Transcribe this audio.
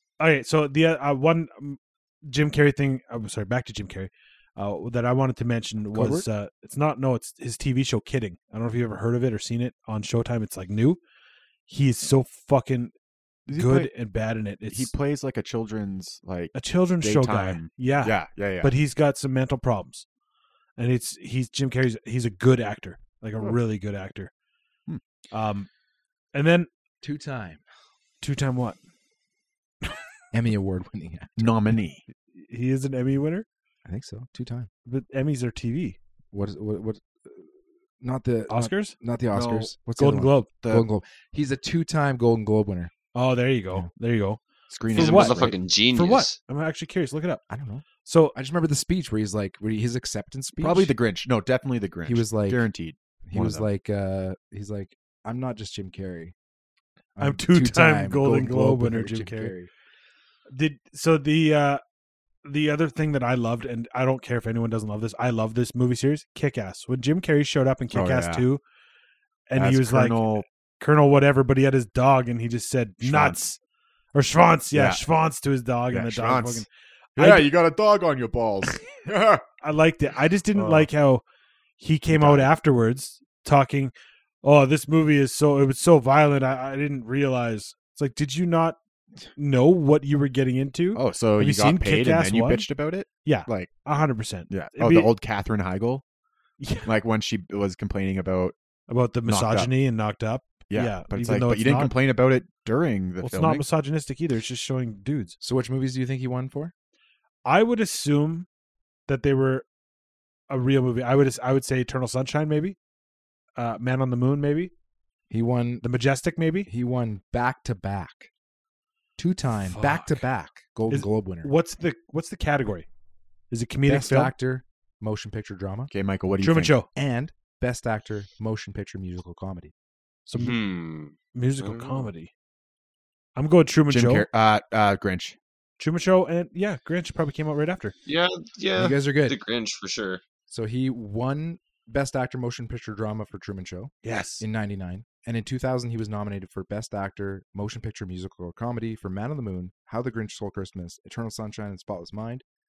All right, so the uh, uh, one um, Jim Carrey thing. I'm sorry, back to Jim Carrey. Uh, that I wanted to mention Code was word? uh, it's not no, it's his TV show Kidding. I don't know if you've ever heard of it or seen it on Showtime. It's like new. He is so fucking Does he good play- and bad in it. It's he plays like a children's like a children's show guy. daytime- Yeah. yeah, yeah, yeah. But he's got some mental problems. And it's he's Jim Carrey's he's a good actor. Like a Hmm. really good actor. Hmm. Um and then two time. Two time what? Emmy award winning actor. nominee. He is an Emmy winner? I think so. Two time. But Emmys are TV. What is what what not Uh, the not- Oscars? Not, the No, Oscars. What's Golden the other one? Globe. The- Golden Globe. He's a two time Golden Globe winner. Oh, there you go. There you go. Screen For Actors what? Guild, right? For what? I'm actually curious. Look it up. I don't know. So I just remember the speech where he's like where he- his acceptance speech. Probably the Grinch. No, definitely the Grinch. He was like guaranteed. He One of was them. like uh he's like I'm not just Jim Carrey. I'm two-time Golden Globe winner Jim Carrey." Did so the uh the other thing that I loved, and I don't care if anyone doesn't love this, I love this movie series, Kick Ass. When Jim Carrey showed up in Oh, Kick Ass yeah. 2, and he As was Colonel- like Colonel whatever, but he had his dog and he just said nuts or Schwanz, yeah, Yeah. Schwanz to his dog, Yeah, and the dog Schwanz. fucking Yeah, I- you got a dog on your balls. I liked it. I just didn't Oh. like how he came out afterwards talking. Oh, this movie is so it was so violent. I, I didn't realize. It's like, did you not know what you were getting into? Oh, so Have you, got seen paid and Kick-Ass then you 1? bitched about it? Yeah, Like hundred percent. Yeah. It'd Oh, be- the old Katherine Heigl. Yeah. Like when she was complaining about about the Knocked Up. misogyny and knocked up. Yeah. Yeah, but it's even like, though but it's you didn't not- complain about it during the well, it's filming. not misogynistic either. It's just showing dudes. So, which movies do you think he won for? I would assume that they were a real movie. I would I would say Eternal Sunshine, maybe. Uh, Man on the Moon, maybe. He won The Majestic, maybe. He won back to back, two time back to back Golden Is- Globe winner. What's the What's the category? Is it comedic best film? actor, motion picture drama. Okay, Michael, what do you Truman think? Show. and best actor, motion picture musical comedy. So Hmm. musical I don't know. comedy. I'm going Truman Mm. Jim Show. Car- uh, uh, Grinch. Truman Show, and yeah, Grinch probably came out right after. Yeah, yeah. You guys are good. The Grinch for sure. So he won best actor, motion picture drama for Truman Show. Yes. in '99, and in 2000 he was nominated for best actor, motion picture musical or comedy for Man on the Moon, How the Grinch Stole Christmas, Eternal Sunshine and Spotless Mind.